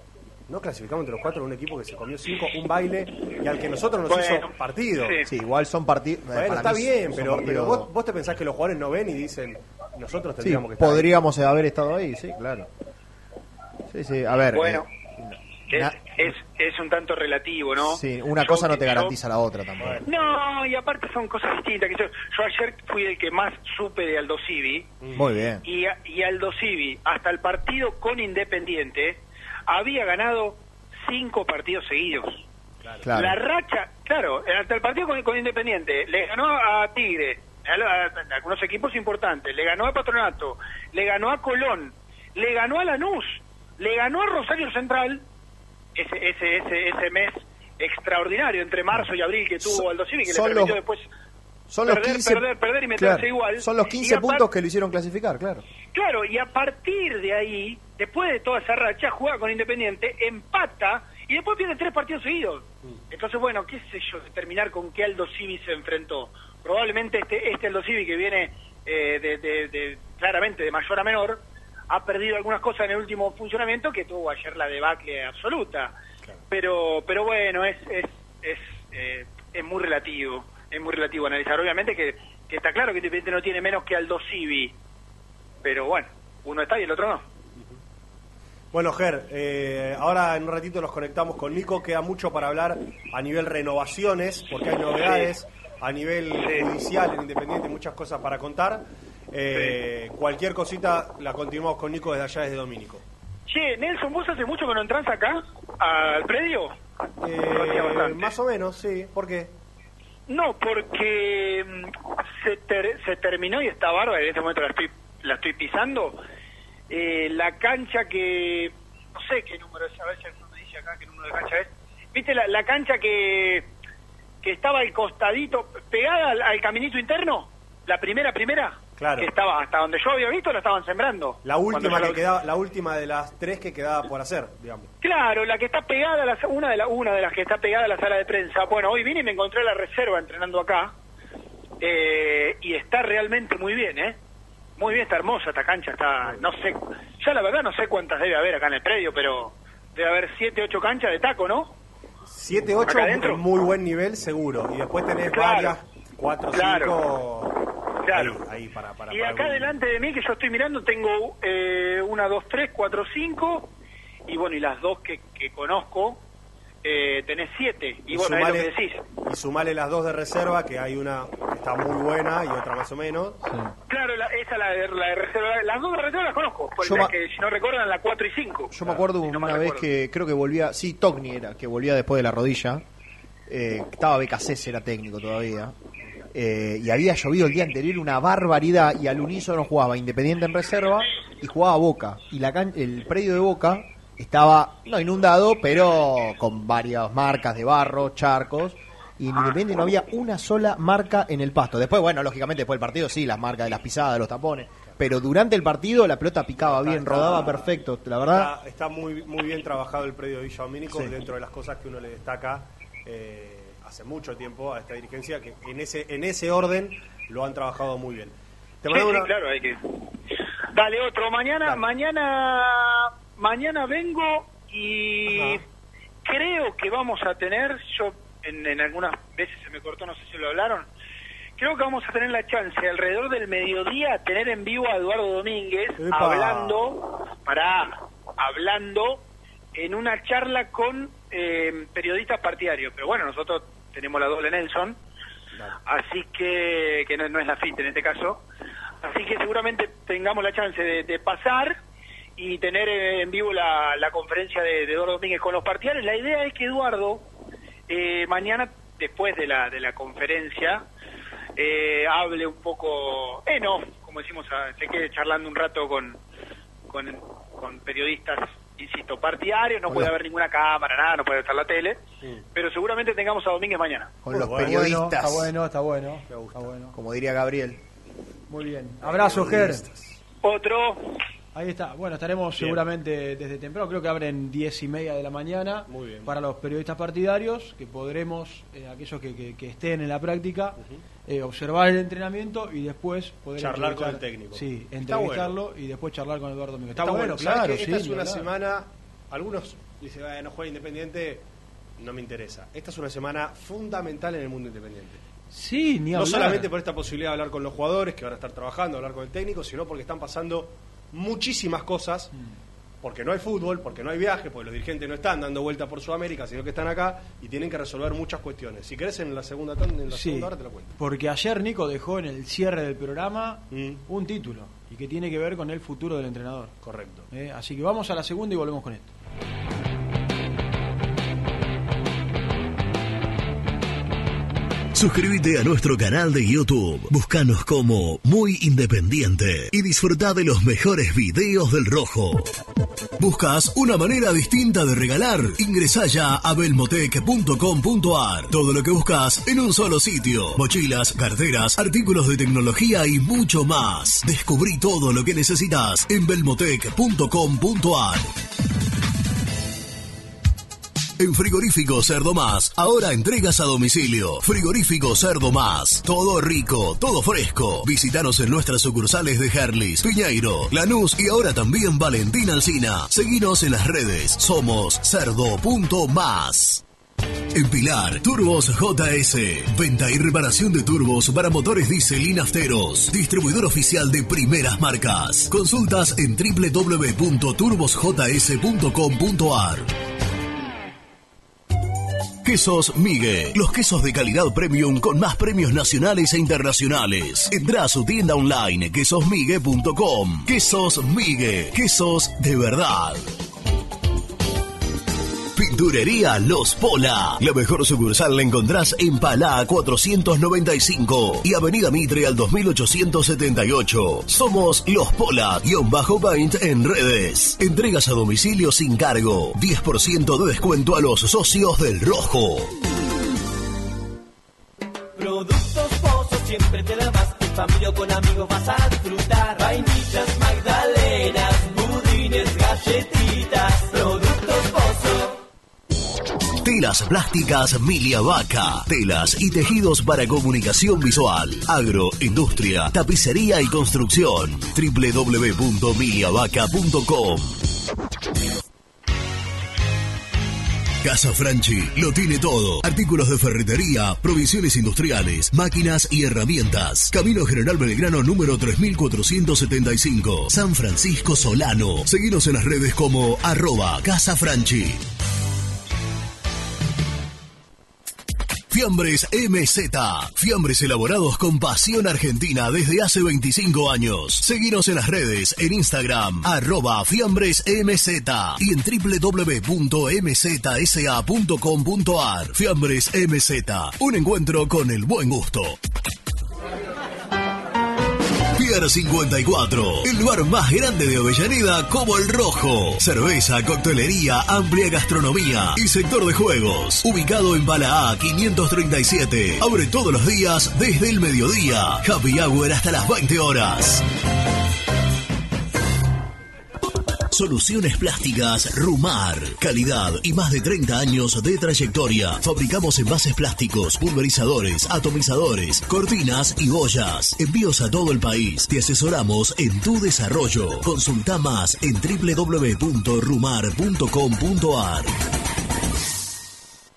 no clasificamos entre los cuatro en un equipo que se comió cinco, un baile, y al que nosotros nos Bueno, hizo partido. Sí, igual son partidos. Bueno, está bien, pero, pero vos, vos te pensás que los jugadores no ven y dicen, nosotros Sí, tendríamos que estar ahí"? podríamos haber estado ahí, sí, claro. Sí, sí, a ver. Bueno, eh, es, es, es un tanto relativo, ¿no? sí, una Yo- cosa no te yo- garantiza la otra tampoco. No, y aparte son cosas distintas. Que yo, yo ayer fui el que más supe de Aldo Civi. Muy bien. Y, y Aldo Civi, hasta el partido con Independiente, había ganado cinco partidos seguidos. Claro. La racha, claro, hasta el partido con, con Independiente, le ganó a Tigre, a, a- a algunos equipos importantes, le ganó a Patronato, le ganó a Colón, le ganó a Lanús, le ganó a Rosario Central, ese, ese, ese, ese mes extraordinario entre marzo y abril que tuvo Aldo Civi, que le permitió los- después Son los perder, 15, perder, perder y meterse claro, igual. Son los Y 15 apar- puntos que lo hicieron clasificar, claro. Claro, y a partir de ahí, después de toda esa racha, juega con Independiente, empata y después pierde tres partidos seguidos. Entonces, bueno, qué sé yo, determinar con qué Aldo Civi se enfrentó. Probablemente este, este Aldo Civi que viene eh, de, de- de- claramente de mayor a menor, ha perdido algunas cosas en el último funcionamiento que tuvo ayer la debacle absoluta. Pero, pero bueno, es, es, es, eh, es muy relativo, es muy relativo analizar. Obviamente que, que está claro que Independiente no tiene menos que Aldo Civi, pero bueno, uno está y el otro no. Bueno, Ger, eh, ahora en un ratito nos conectamos con Nico. Queda mucho para hablar a nivel renovaciones, porque hay novedades a nivel judicial en Independiente, muchas cosas para contar. Eh, Cualquier cosita la continuamos con Nico desde allá, desde Domínico. Che, Nelson, ¿vos hace mucho que no entras acá al predio? Eh, más o menos, sí. ¿Por qué? No, porque mm, se, ter- se terminó y está bárbara, en este momento la estoy, la estoy pisando. Eh, la cancha que. No sé qué número es, a ver si dice acá qué número de cancha es. ¿Viste la, la cancha que, que estaba al costadito, pegada al caminito interno? La primera, primera. Claro. Que estaba hasta donde yo había visto, la estaban sembrando. La última que quedaba, la última de las tres que quedaba por hacer, digamos. Claro, la que está pegada, a la, una, de la, una de las que está pegada a la sala de prensa. Bueno, hoy vine y me encontré la reserva entrenando acá. eh, y está realmente muy bien, ¿eh? Muy bien, está hermosa esta cancha. está No sé, ya la verdad no sé cuántas debe haber acá en el predio, pero debe haber siete, ocho canchas de taco, ¿no? 7, 8, Acá adentro. muy buen nivel, seguro. Y después tenés Claro. varias, 4, 5. Claro. Claro. Ahí, para, para, y para acá algún- delante de mí, que yo estoy mirando, tengo eh, una, dos, tres, cuatro, cinco. Y bueno, y las dos que, que conozco, eh, tenés siete. Y, bueno, es lo que decís. y sumale las dos de reserva, que hay una que está muy buena y otra más o menos. Claro, la, esa la de, la de reserva. Las dos de reserva las conozco. Por Yo las ma- que, si no recuerdan, la 4 y 5. Yo me acuerdo una vez recuerdo. que creo que volvía, sí, Togni era, que volvía después de la rodilla. Eh, estaba Becasés, era técnico todavía. Eh, y había llovido el día anterior una barbaridad y al unísono jugaba Independiente en reserva y jugaba Boca. Y la can- el predio de Boca estaba, no inundado, pero con varias marcas de barro, charcos. Y en Independiente no había una sola marca en el pasto. Después, bueno, lógicamente después del partido sí, las marcas de las pisadas, los tapones. Pero durante el partido la pelota picaba bien, está- rodaba perfecto. La verdad, Está, está muy, muy bien trabajado el predio de Villa Domínico, Sí. dentro de las cosas que uno le destaca eh, hace mucho tiempo a esta dirigencia, que en ese, en ese orden lo han trabajado muy bien. Te Sí, sí, claro, hay que, Dale otro. Mañana, mañana, mañana vengo y creo que vamos a tener, yo en, en algunas veces se me cortó, no sé si lo hablaron, creo que vamos a tener la chance alrededor del mediodía tener en vivo a Eduardo Domínguez Epa. hablando, para, hablando en una charla con eh, periodistas partidarios. Pero bueno, nosotros tenemos la doble Nelson, así que, que no, no es la FIT en este caso. Así que seguramente tengamos la chance de, de pasar y tener eh, en vivo la, la conferencia de, de Eduardo Domínguez con los partidarios. La idea es que Eduardo, eh, mañana, después de la, de la conferencia, eh, hable un poco, eh, no, como decimos, ah, se quede charlando un rato con, con, con periodistas, insisto, partidarios, no puede haber ninguna cámara, nada, no puede estar la tele, pero seguramente tengamos a Domínguez mañana. Con los Bueno, periodistas. está bueno, está bueno. Está bueno. Como diría Gabriel. Muy bien. Abrazo, Ger. Otro. Ahí está. Bueno, estaremos Bien. seguramente desde temprano. Creo que abren diez y media de la mañana Muy bien. para los periodistas partidarios, que podremos, eh, aquellos que, que- que estén en la práctica, eh, observar el entrenamiento y después poder Charlar con el técnico. Sí, entrevistarlo y después charlar con Eduardo Domínguez. Está, Está bueno, bueno, ¿sabes claro. que sí, esta es una semana, algunos dicen, "Ah, no juega Independiente, no me interesa. Esta es una semana fundamental en el mundo independiente. Sí, ni No hablar. solamente por esta posibilidad de hablar con los jugadores que van a estar trabajando, hablar con el técnico, sino porque están pasando muchísimas cosas, porque no hay fútbol, porque no hay viaje, porque los dirigentes no están dando vuelta por Sudamérica, sino que están acá y tienen que resolver muchas cuestiones. Si querés en la segunda tanda, en la Sí, segunda hora te lo cuento. porque ayer Nico dejó en el cierre del programa Mm. un título y que tiene que ver con el futuro del entrenador. Correcto. Eh, así que vamos a la segunda y volvemos con esto. Suscríbete a nuestro canal de YouTube. Búscanos como Muy Independiente y disfruta de los mejores videos del Rojo. ¿Buscas una manera distinta de regalar? Ingresa ya a belmotec.com.ar. Todo lo que buscas en un solo sitio. Mochilas, carteras, artículos de tecnología y mucho más. Descubrí todo lo que necesitas en belmotec.com.ar. En Frigorífico Cerdo Más, ahora entregas a domicilio. Frigorífico Cerdo Más, todo rico, todo fresco. Visítanos en nuestras sucursales de Herlis, Piñeiro, Lanús y ahora también Valentín Alcina. Seguinos en las redes, somos cerdo.más. En Pilar, Turbos JS. Venta y reparación de turbos para motores diésel y nafteros. Distribuidor oficial de primeras marcas. Consultas en www.turbosjs.com.ar. Quesos Migue, los quesos de calidad premium con más premios nacionales e internacionales. Entra a su tienda online quesosmigue.com. Quesos Migue, quesos de verdad. Pinturería Los Pola. La mejor sucursal la encontrás en Palá 495 y Avenida Mitre al 2878. Somos Los Pola-Paint en redes. Entregas a domicilio sin cargo. 10% de descuento a los socios del Rojo. Productos Pozos siempre te da más. En familia con amigos vas a disfrutar. Vainillas, magdalenas, budines, galletitas. Telas plásticas Milia Vaca. Telas y tejidos para comunicación visual. Agro, industria, tapicería y construcción. www.miliavaca.com Casa Franchi lo tiene todo. Artículos de ferretería, provisiones industriales, máquinas y herramientas. Camino General Belgrano número 3475. San Francisco Solano. Seguinos en las redes como arroba Casa Franchi. Fiambres MZ. Fiambres elaborados con pasión argentina desde hace 25 años. Seguinos en las redes, en Instagram, arroba Fiambres MZ y en www.mzsa.com.ar. Fiambres MZ. Un encuentro con el buen gusto. Pier 54, el bar más grande de Avellaneda como el Rojo. Cerveza, coctelería, amplia gastronomía y sector de juegos. Ubicado en Bala A 537. Abre todos los días desde el mediodía. Happy Hour hasta las 20 horas. Soluciones plásticas Rumar. Calidad y más de 30 años de trayectoria. Fabricamos envases plásticos, pulverizadores, atomizadores, cortinas y boyas. Envíos a todo el país. Te asesoramos en tu desarrollo. Consulta más en www.rumar.com.ar.